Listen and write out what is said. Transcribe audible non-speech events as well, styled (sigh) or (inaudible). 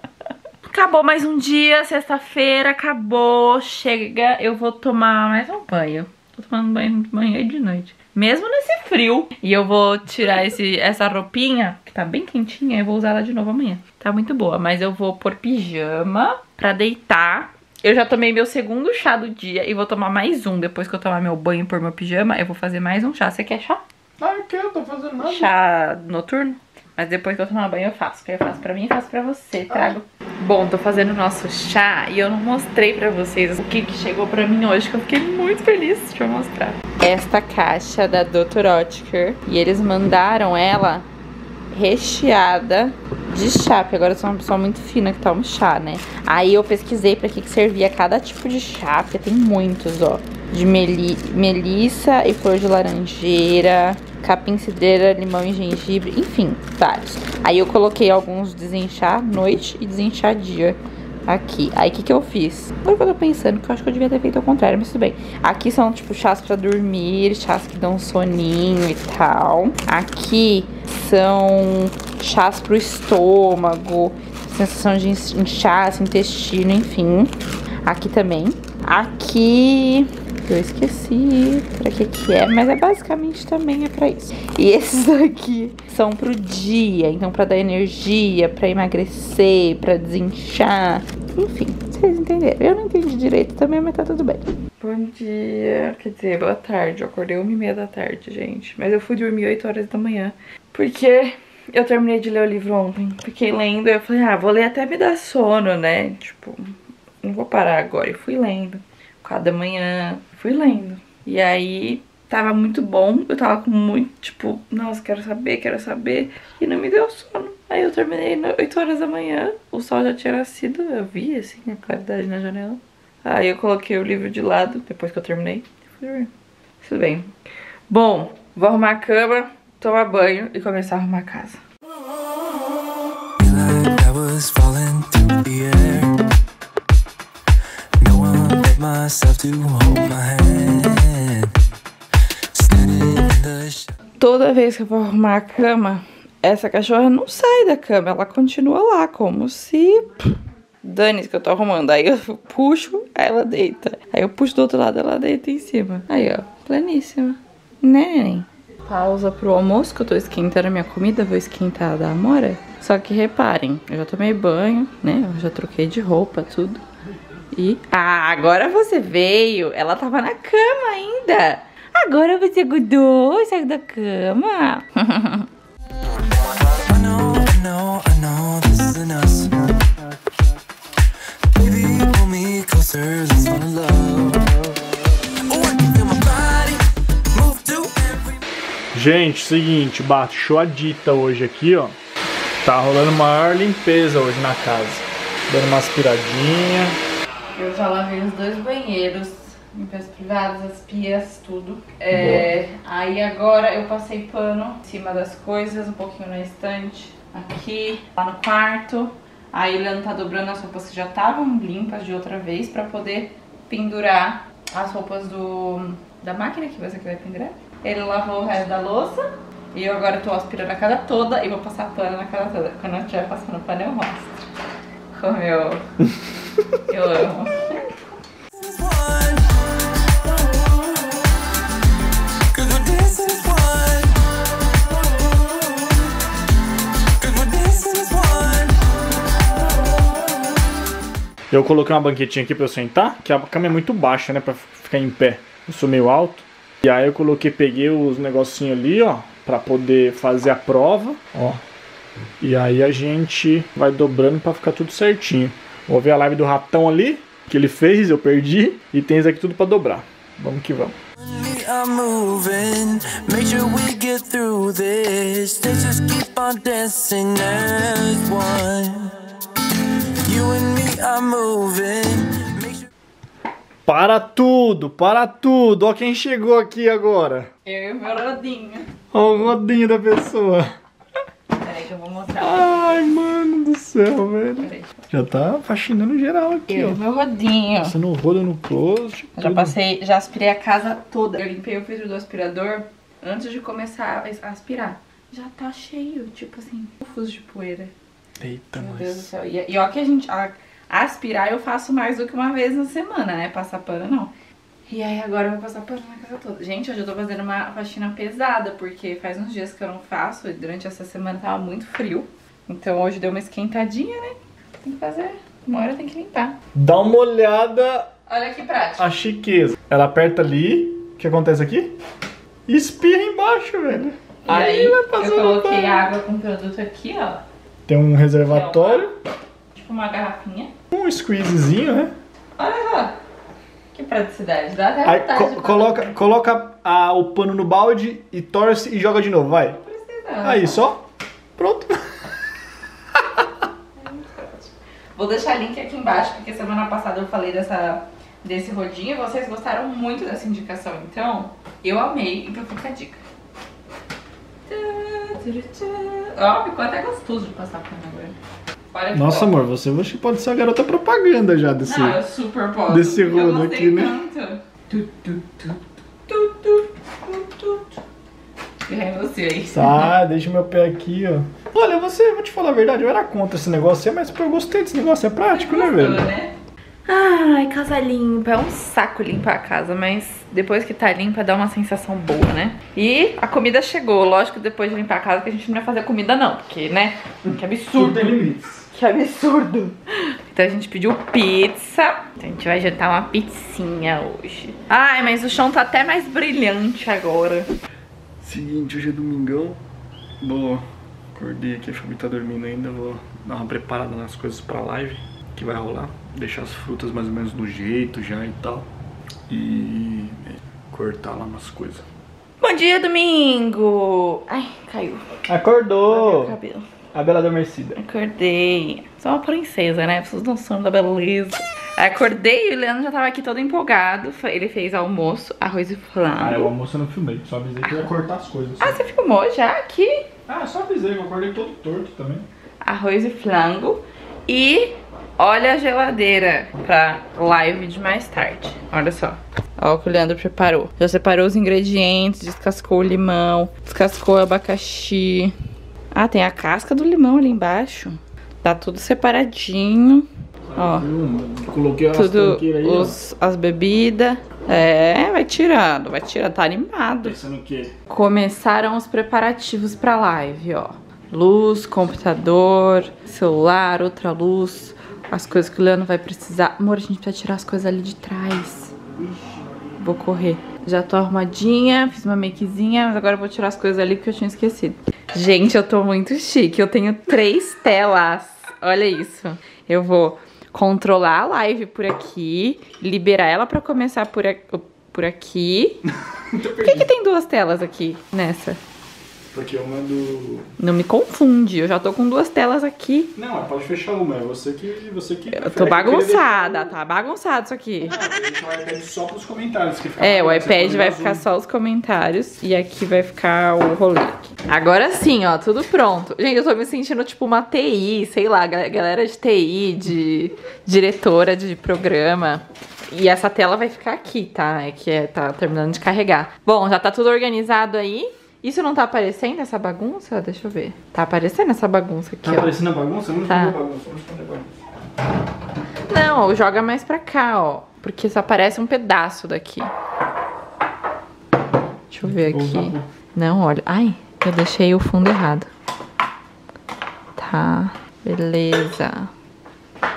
Acabou mais um dia, sexta-feira, acabou, chega, eu vou tomar mais um banho. Tô tomando banho de manhã e de noite. Mesmo nesse frio. E eu vou tirar esse, essa roupinha, que tá bem quentinha, e vou usar ela de novo amanhã. Tá muito boa, mas eu vou pôr pijama pra deitar. Eu já tomei meu segundo chá do dia e vou tomar mais um. Depois que eu tomar meu banho e pôr meu pijama, eu vou fazer mais um chá. Você quer chá? Ah, eu quero, tô fazendo nada. chá noturno. Mas depois que eu tomar banho eu faço. Que eu faço pra mim e faço pra você. Trago. Bom, tô fazendo o nosso chá e eu não mostrei pra vocês o que, que chegou pra mim hoje, que eu fiquei muito feliz. Deixa eu mostrar. Esta caixa da Dr. Oetker. E eles mandaram ela recheada de chá, porque agora eu sou uma pessoa muito fina que toma chá, né? Aí eu pesquisei pra que, que servia cada tipo de chá, porque tem muitos, ó. De meli melissa e flor de laranjeira, capim cidreira, limão e gengibre, enfim, vários. Aí eu coloquei alguns desenchar noite e desenchar dia aqui. Aí o que, que eu fiz? Agora que eu tô pensando, que eu acho que eu devia ter feito ao contrário, mas tudo bem. Aqui são tipo chás pra dormir, chás que dão soninho e tal. Aqui são chás pro estômago, sensação de inchaço, intestino, enfim. Aqui também. Aqui eu esqueci pra que que é, mas é basicamente também é pra isso. E esses aqui são pro dia, então pra dar energia, pra emagrecer, pra desinchar, enfim, vocês entenderam. Eu não entendi direito também, mas tá tudo bem. Bom dia, quer dizer, boa tarde. Eu acordei uma e meia da tarde, gente. Mas eu fui dormir 8 horas da manhã, porque eu terminei de ler o livro ontem. Fiquei lendo eu falei, ah, vou ler até me dar sono, né? Tipo, não vou parar agora. E fui lendo. Cada manhã, fui lendo. E aí, tava muito bom. Eu tava com muito, tipo, nossa, quero saber, quero saber. E não me deu sono. Aí eu terminei às 8 horas da manhã. O sol já tinha nascido. Eu vi, assim, a claridade na janela. Aí eu coloquei o livro de lado, depois que eu terminei. Fui dormir. Tudo bem. Bom, vou arrumar a cama, tomar banho e começar a arrumar a casa. Toda vez que eu vou arrumar a cama, essa cachorra não sai da cama, ela continua lá, como se. Dane-se que eu tô arrumando. Aí eu puxo, ela deita. Aí eu puxo do outro lado, ela deita em cima. Aí, ó, pleníssima. Né, neném? Pausa pro almoço, que eu tô esquentando a minha comida, vou esquentar a da Amora. Só que reparem, eu já tomei banho, né? Eu já troquei de roupa, tudo. E. Ah, agora você veio! Ela tava na cama ainda! Agora você grudou, saiu da cama. Gente, seguinte, baixou a dita hoje aqui, ó. Tá rolando maior limpeza hoje na casa. Dando uma aspiradinha. Eu já lavei os dois banheiros, limpei as privadas, as pias, tudo. É, aí agora eu passei pano em cima das coisas, um pouquinho na estante, aqui, lá no quarto. Aí o Leandro tá dobrando as roupas que já estavam limpas de outra vez pra poder pendurar as roupas do da máquina que você vai pendurar. Ele lavou o resto da louça e eu agora tô aspirando a casa toda e vou passar pano na casa toda. Quando eu estiver passando pano eu mostro. Como eu, (laughs) eu amo. Eu coloquei uma banquetinha aqui pra eu sentar, que a cama é muito baixa, né, pra ficar em pé. Eu sou meio alto. E aí eu coloquei, peguei os negocinhos ali, ó, pra poder fazer a prova, ó. E aí a gente vai dobrando pra ficar tudo certinho. Vou ver a live do ratão ali, que ele fez, eu perdi, e tem isso aqui tudo pra dobrar. Vamos que vamos. Me, I'm moving. Make sure we get through this. Let's just keep on dancing as one. You and me, I'm moving. Make sure. Para tudo, para tudo. Ó quem chegou aqui agora. Eu e o meu rodinho. Ó o rodinho da pessoa. Peraí que eu vou mostrar. Ai, mano do céu, velho. Já tá faxinando geral aqui, Eu ó. o meu rodinho. Passando o rodo no closet. Já tudo. passei, já aspirei a casa toda. Eu limpei o vidro do aspirador antes de começar a aspirar. Já tá cheio, tipo assim, ufos de poeira. Eita, Meu Deus do mas. céu. E, e ó que a gente. a- aspirar eu faço mais do que uma vez na semana, né? Passar pano não. E aí agora eu vou passar pano na casa toda. Gente, hoje eu tô fazendo uma faxina pesada, porque faz uns dias que eu não faço e durante essa semana tava muito frio. Então hoje deu uma esquentadinha, né? Tem que fazer. Uma hora tem que limpar. Dá uma olhada Olha que prático. a chiqueza. Ela aperta ali. O que acontece aqui? E espirra embaixo, velho. E aí, vai eu passando coloquei pano. água com produto aqui, ó. Tem um reservatório. Tipo uma garrafinha. Um squeezezinho, né? Olha só. Que praticidade. Dá até Aí vontade co- fazer. coloca, coloca a- o pano no balde e torce e joga de novo, vai. Não precisa. Aí, só. Pronto. (laughs) Vou deixar link aqui embaixo, porque semana passada eu falei dessa, desse rodinho e vocês gostaram muito dessa indicação. Então, eu amei, então fica a dica. Ó, ficou até gostoso de passar pano agora. Olha Nossa, bom. amor, você acho que pode ser a garota propaganda já desse. Não, eu super posso. desse gostei aqui, né? tanto. Tu, tu, tu, tu, (laughs) É você aí. Tá, deixa meu pé aqui, ó. Olha, você, vou te falar a verdade, eu era contra esse negócio aí, mas eu gostei desse negócio, é prático, né, velho? né? Ai, casa limpa. É um saco limpar a casa, mas depois que tá limpa dá uma sensação boa, né? E a comida chegou. Lógico, depois de limpar a casa, que a gente não vai fazer comida, não. Porque, né? Que absurdo. limites. Que absurdo. Então a gente pediu pizza. Então a gente vai jantar uma pizzinha hoje. Ai, mas o chão tá até mais brilhante agora. Seguinte, hoje é domingão. Vou. Acordei aqui, a Fabi tá dormindo ainda. Vou dar uma preparada nas coisas pra live que vai rolar. deixar as frutas mais ou menos no jeito já e tal. E é, cortar lá umas coisas. Bom dia, domingo! Ai, caiu. Acordou! cabelo. A Bela Adormecida. Acordei. Sou uma princesa, né? Preciso de um sono da beleza. Acordei e o Leandro já tava aqui todo empolgado. Ele fez almoço, arroz e Ah, o almoço eu não filmei, só avisei que eu ia cortar as coisas. Ah, você filmou já aqui? Ah, só avisei que eu acordei todo torto também. Arroz e frango. E olha a geladeira pra live de mais tarde. Olha só. Olha o que o Leandro preparou. Já separou os ingredientes, descascou o limão, descascou o abacaxi. Ah, tem a casca do limão ali embaixo. Tá tudo separadinho. Ó. Coloquei as tudo, aí, os, as bebidas. É, vai tirando, vai tirando, tá ó. animado. Pensando o quê? Começaram os preparativos pra live, ó. Luz, computador, celular, outra luz, as coisas que o Leandro vai precisar. Amor, a gente precisa tirar as coisas ali de trás. Vou correr. Já tô arrumadinha, fiz uma makezinha, mas agora eu vou tirar as coisas ali porque eu tinha esquecido. Gente, eu tô muito chique. Eu tenho três telas. Olha isso. Eu vou controlar a live por aqui, liberar ela pra começar por, a- por aqui. (laughs) Por que, que tem duas telas aqui nessa? Porque eu mando. Não me confunde, eu já tô com duas telas aqui. Não, mas pode fechar uma, é você que. Você que Eu tô bagunçada, tá bagunçado isso aqui. Deixa o iPad só pros comentários. Que fica É, o iPad vai ficar só os comentários e aqui vai ficar o rolê. aqui. Agora sim, ó, tudo pronto. Gente, eu tô me sentindo tipo uma TI, sei lá, gal- galera de TI, de diretora de programa. E essa tela vai ficar aqui, tá? É que é, tá terminando de carregar. Bom, já tá tudo organizado aí. Isso não tá aparecendo, essa bagunça? Deixa eu ver. Tá aparecendo essa bagunça aqui, Tá ó. aparecendo a bagunça? Não Tá. tá. bagunça, vamos esconder bagunça. Não, joga mais pra cá, ó. Porque só aparece um pedaço daqui. Deixa eu ver aqui. Não, olha. Ai, eu deixei o fundo errado. Tá, beleza.